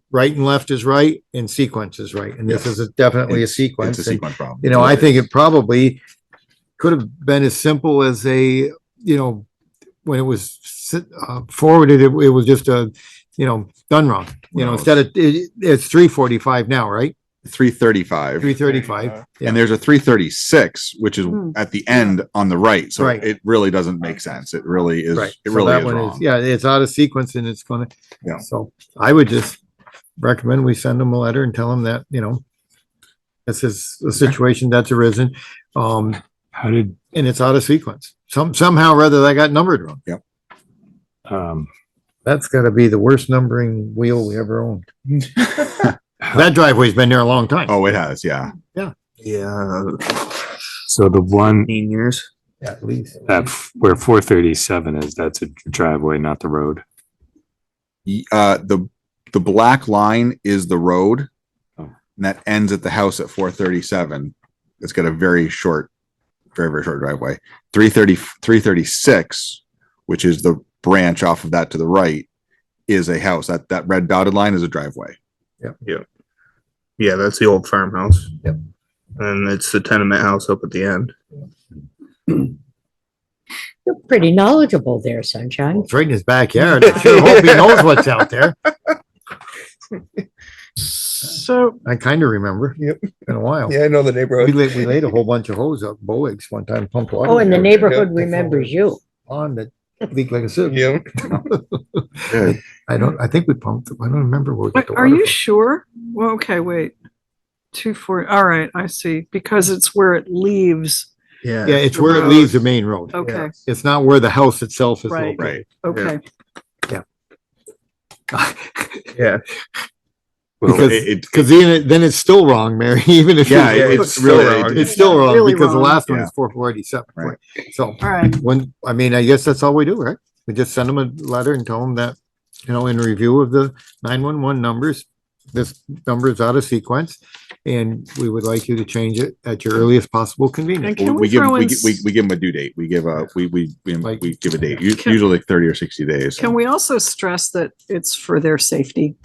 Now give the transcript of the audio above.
Right and left is right and sequence is right. And this Yes. is a- definitely a It's sequence. a And, sequence problem. You know, I think it probably could have been as simple as a, you know, when it was s- uh, forwarded, it it was just a, you know, done wrong. You know, No, instead of, it, it's three forty-five now, right? Three thirty-five. Three thirty-five. And there's a three thirty-six, which is Mm. at the end on the right. So Right. it really doesn't make sense. It really is, Right. it So really that is one wrong. Yeah, it's out of sequence and it's gonna, Yeah. so I would just recommend we send them a letter and tell them that, you know, this is a situation that's arisen, um, How did, and it's out of sequence. Some, somehow or other, that got numbered wrong. um, That's gotta be the worst numbering wheel we ever owned. how- That driveway's been there a long time. Oh, it has, yeah. Yeah, so the one fifteen years. At least. that, f- where four thirty-seven is, that's a driveway, not the road. Y- Uh, the, the black line is the road. Oh. And that ends at the house at four thirty-seven. It's got a very short, very, very short driveway. Three thirty, three thirty-six, which is the branch off of that to the right, is a house. That, that red dotted line is a driveway. Yeah, that's the old farmhouse. Yep. And it's the tenement house up at the end. You're pretty knowledgeable there, Sunshine. It's right in his backyard. I sure hope he knows what's out there. So, I kinda remember. Yep. Been a while. I know the We neighborhood. laid, we laid a whole bunch of hose up, Boeing's one time pumped water. Oh, and the down neighborhood remembers you. On that leaked like a sieve. Yeah. I don't, I think we pumped, I don't remember where. we got wait, the are water you from. sure? Well, okay, wait. Two forty, all right, I see, because it's where it leaves. Yeah, it's where it leaves the main road. Okay, It's not where the house itself is Right. located. okay. Yeah. Well, Because- It, it, Cause then, it- then it's still wrong, Mary, even if. you- Yeah, it- it's still really- wrong. It's still wrong Really because the wrong. last one Yeah. is four forty-seven. Right. So All right, when, I mean, I guess that's all we do, right? We just send them a letter and tell them that, you know, in review of the nine-one-one numbers, this number is out of sequence. And we would like you to change it at your earliest possible and convenience. can we we give, throw we, in, gi- we, we give them a due date. We give a, we, we, we, Like- we give a date, u- Can- usually like thirty or sixty days. can we also stress that it's for their safety?